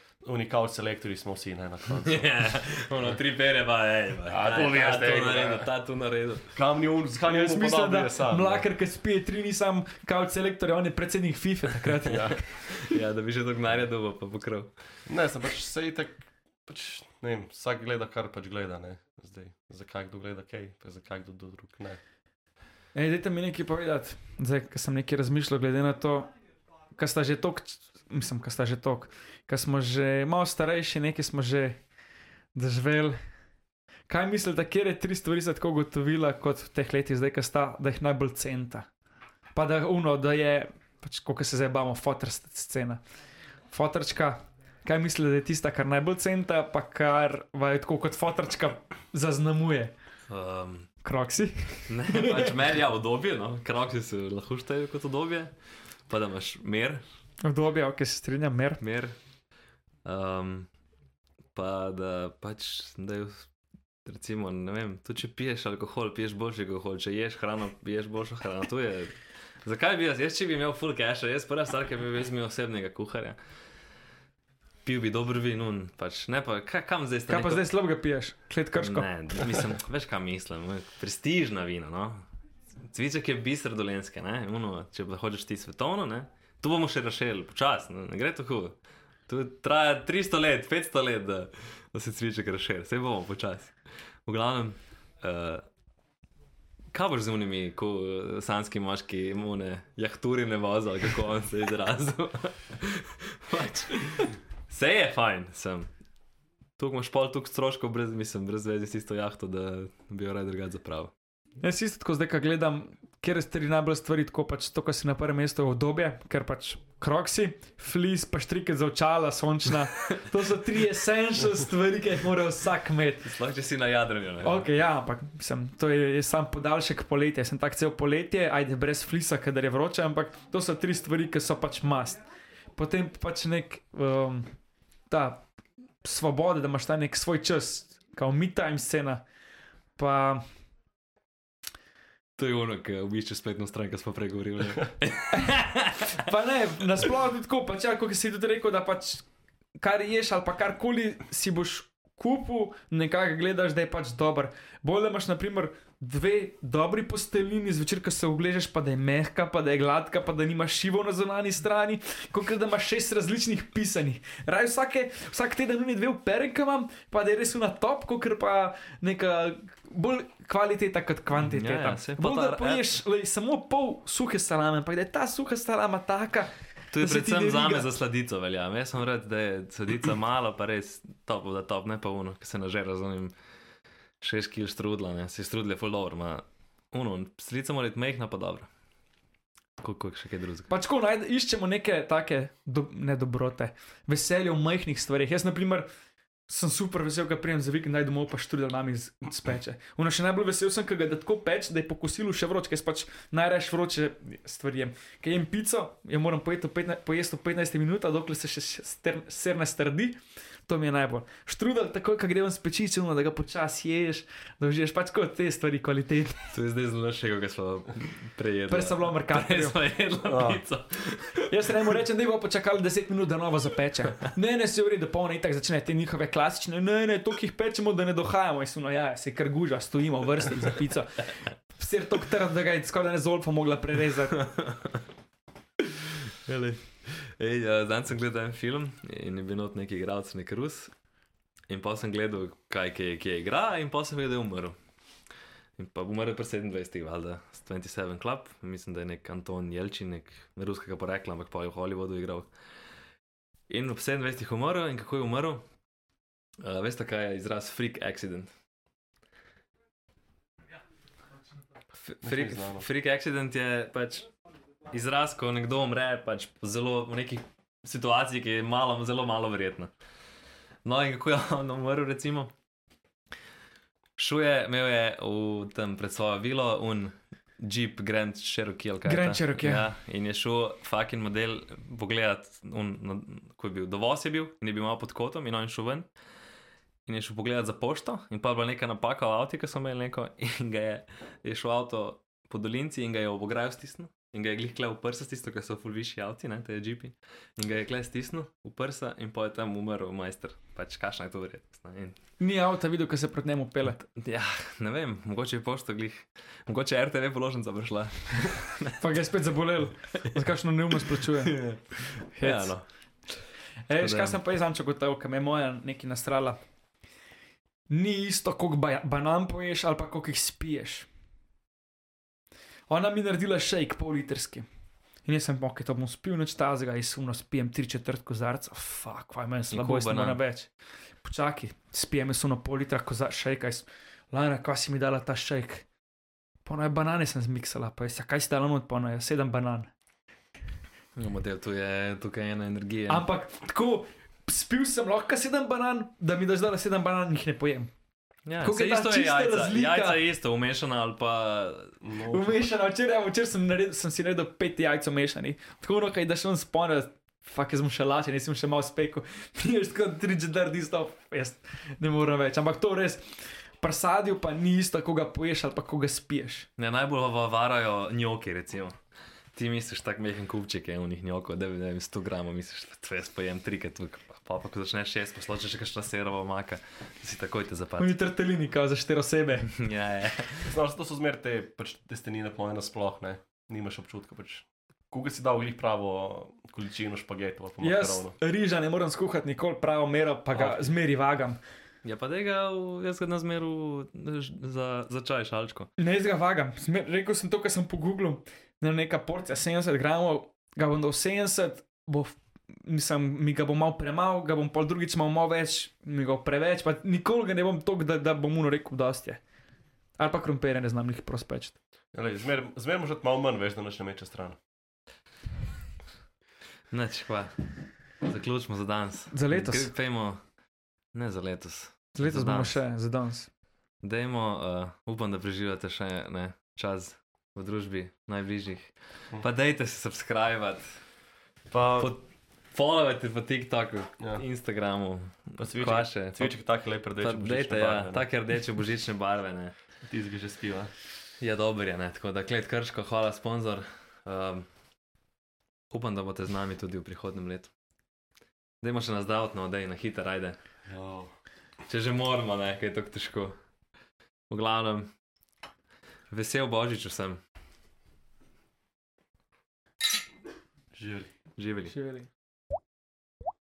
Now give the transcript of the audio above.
unikal selektori smo vsi, ne na koncu. Ja, ono, tri pere, pa je. A, to bi jaz rekel, ja. ta to naredil. Kam ni un, zakaj ni Jaz un, mislim, da mlakar, ki spije tri, nisem kao selektor, on je predsednik FIFA E takrat. Ja. Ja, da bi že dognarja dobo, pa pokrov. Ne, sem pač sej tak, pač, ne vem, vsak gleda, kar pač gleda, ne, zdaj. Zakaj kdo gleda kaj, pa zakaj kdo drug ne. Ej, dajte mi nekaj povedati, zdaj, ker sem nekaj razmišljal, glede na to, kar sta že tok, mislim, kar sta že tok, kar smo že malo starejši, nekaj smo že doživeli. Kaj mislite, kje je tri stvari za tako gotovila, kot v teh letih zdaj, ki sta, da jih najbolj centa? Pa da uno, da je, pač, kako se zdaj bavimo, fotorska scena. Fotorčka, kaj mislite, da je tista, kar najbolj centa, pa kar vaju tako kot fotorčka zaznamuje? Um, Kroksi? ne, pač merja obdobje, no, kroki se lahko štejejo kot obdobje, pa da imaš mer, Obdobje, ok, se strinjam, mer. mer. Um, pa da pač, da je, recimo, ne vem, tudi če piješ alkohol, piješ boljši alkohol, če ješ hrano, piješ boljšo hrano. To je, zakaj bi jaz, jaz če bi imel full cache, jaz prva stvar, ki bi imel, jaz bi imel osebnega kuharja. Pil bi dober vinun, pač ne pa, ka, kam zdaj ste? Kaj pa zdaj slabega piješ, klet krško? Ne, mislim, veš, kaj mislim, prestižna vina. No? Cviček je biser dolenske, ne? Uno, če pa hočeš ti svetovno, ne? tu bomo še rešili, počasno, ne? ne gre tako. Tu traja 300 let, 500 let, da, da se cviček reši, vse bomo počasi. V glavnem, uh, kaj boš z unimi, ko eh, sanski moški imune, jahturi ne voza, ali kako on se je izrazil. pač, vse je fajn, sem. Tu imaš pol toliko stroškov, brez, mislim, brez veze s tisto jahto, da bi jo raje drugače zapravil. Jaz isto tako zdaj, ko gledam, kjer ste tri najbolj stvari, tako pač to, kar si na prvem mestu obdobje, ker pač kroksi, flis, pa štrike za očala, sončna. To so tri essential stvari, ki jih mora vsak imeti. Sploh če si na jadranju. ne. Ok, ja, ampak sem, to je, je sam podaljšek poletja, sem tak cel poletje, ajde brez flisa, kadar je vroče, ampak to so tri stvari, ki so pač mast. Potem pač nek um, ta svoboda, da imaš ta nek svoj čas, kot mi time scena. Pa To je ono, ki obišče spletno stran, ki smo pregovorili. Pa ne, nasplošno je tako, pač, ja, kot si tudi rekel, da pač kar ješ ali pa karkoli si boš kupil, nekaj gledaš, da je pač dober. Bolje imaš, na primer, dve dobri posteljini zvečer, ko se ogležeš, pa da je mehka, pa da je gladka, pa da nimaš šivo na zunanji strani, kot da imaš šest različnih pisanih. Raj vsake, vsak teden ni dve upere, ki imam, pa da je res na top, kot pa neka bolj kvaliteta kot kvantiteta. Ja, ja, saj, pa bolj, ta- da poješ lej, samo pol suhe salame, ampak da je ta suha salama taka. To je da se ti predvsem ne za me liga. za sladico velja. Jaz sem rad, da je sladica mala, pa res top, da top, ne pa uno, ki se nažera z onim 6 kg strudla, ne se strudle full over. Ma. Uno, sladica mora biti mehna, pa dobra. Kako je še kaj drugega? Pač ko najde, iščemo neke take do, nedobrote, veselje v majhnih stvarih. Jaz, na primer, sem super vesel, ko prijem za vikend domov, pa študijo nami speče. Uno še najbolj vesel sem, ker ga da tako peč, da je po kosilu še vroče, ker jaz pač najraš vroče stvari. jem. Ker jem pico, jo moram pojeti v 15 pojesti v 15 minutah, dokler se še stern, ser ne strdi. To mi je najbolj. Štrudel, tako kot gremo s pečičem, da ga počasi ješ, da užiješ pač kot te stvari kvalitete. To je zdaj zelo še, kaj smo prejedli. Prej sem bila Prej v merkatorju. smo jedli pico. Jaz ne morem reči, da bo počakali 10 minut, da novo zapeče. Ne, ne, se uredi, polno itak začne te njihove klasične, ne, ne, to, ki jih pečemo, da ne dohajamo, in suno, ja, se kar guža, stojimo v vrsti za pico. Sir tok trd, da ga je skoraj ne zolfa mogla prerezati. Ej, eh, Danes sem gledal en film in je bil not neki igralec, nek Rus. In pa sem gledal, kaj je, kje igra, in pa sem videl, da je umrl. In pa umrl je pri 27, valjda, s 27 Club, mislim, da je nek Anton Jelčin, nek ruskega porekla, ampak pa je v Hollywoodu igral. In ob 27 je umrl, in kako je umrl? Uh, veste, kaj je izraz freak accident? f- ni freak, znano. freak accident je pač izraz, ko nekdo umre pač zelo, v neki situaciji, ki je malo, zelo malo verjetna. No, in kako je on umrl, recimo? Šuje imel je v tem pred svojo vilo un Jeep Grand Cherokee. ali kaj je Grand ta? Cherokee, ja. Ja, in je šel fucking model pogledat, un, na, ko je bil dovoz, je bil, in je bil malo pod kotom, in on je šel ven. In je šel pogledat za pošto, in pa je bila neka napaka v avtu, ki so imeli neko, in ga je, je šel avto po dolinci in ga je ob ograjo stisnil. In ga je glih klev v prsa, tisto, ki so fulvišji avti, ne, te jeepi. In ga je klev stisnil v prsa, in pa je tam umrl, majster. Pač kašna je to verjetnost. ne, in- Ni avta videl, kaj se proti njemu pele. Ja, ne vem, mogoče je pošto glih, mogoče je RTV položnica prišla. Pa ga je spet zabolel, za kakšno neumnost plačuje. ja, no. Reš, da- kaj sem pa jaz ančakotal, kaj me je moja nekaj nastrala. Ni isto, koliko ba banan poješ ali pa koliko jih spiješ. Ona mi je naredila shake, pol litrski. In jaz sem pa, ki to bom spil, noč tazega, jaz sumno spijem tri četrt kozarca, fuck, kvaj meni slabo, koliko jaz ne morem banan? več. Počakaj, spijem jaz sumno pol litra kozarca, shake, jaz, Lana, kaj si mi dala ta shake? Ponaj banane sem zmiksala, pa jaz, "Ja, kaj si dala not, ponaj, sedem banan. Ja, model, tu je tukaj ena energija. Ampak tako, spil sem lahko sedem banan, da mi daš dala sedem banan, jih ne pojem. ja, kako saj je ta čista jajca. razlika? Jajca je isto, umešana ali pa. No, Umešano, včeraj, včeraj sem, naredil, sem si naredil pet jajc umešanih, tako no, kaj daš on sponil. Fak, jaz sem še lačen, jaz sem še malo spekel, piješ kot tri četrti stop, jaz ne morem več. Ampak to res, prsadil pa ni isto, koga poješ ali pa koga spiješ. Ne, najbolj va- varajo njoki, recimo. Ti misliš, tak mehen kupček je v njih njoko, da bi ne vem, 100 gramov, misliš, da to jaz pojem trikrat, tukaj, pa, pa, pa ko začneš jesti, posločiš še kakšna serova maka, si takoj te zapade. Oni trtelini, kao za štiri osebe. ja, ja. Znaš, to so zmer te pač, testenine, pojena sploh ne. Nimaš občutka. Pač. Koga si dal glih pravo količino špagetov, pa Jaz makarona. riža ne morem skuhati nikoli pravo mero, pa ga Ok. zmeri vagam. ja, pa tega jaz ga nazmeru za, za čaj šalčko. Ne, jaz ga vagam. Sme- Rekel sem to, kar sem pogooglil. Ne, neka porcija 70 gramov, ga bom dal 70, bo, f- mislim, mi ga bo malo premalo, ga bom pol drugič malo, malo več, mi ga bo preveč, pa nikoli ga ne bom toliko, da, da bom mu rekel, da ste. Ali pa krompirje ne znam jih prospeč. Glej, Zmer, zmer moraš dati malo manj, veš, da noč ne meče stran. Neč, hva. Zaključimo za danes. Za letos. Gre- Pejmo, ne za letos. Letos Za bomo danes. še za danes. Dajmo, uh, upam, da preživljate še ne, čas v družbi najbližjih. Pa dajte se subskrbati. Pa, Pod- Followajte po TikToku, Ja. ja. Instagramu, pa kvaše. cviček, cviček tako lep, Pa rdeč. Dajte, ja, take rdeče božične barve. Ne. Tizgi že spiva. Je dober, Ja, je, ne. tako da klet krško, hvala, sponzor. Um, upam, da boste z nami tudi v prihodnem letu. Dajmo še na zdravotno, da je na hitro, ajde. Jo. Če že moramo, ne, kaj je tako težko. V glavnem, vesel božič vsem, Živeli. živeli. Živeli.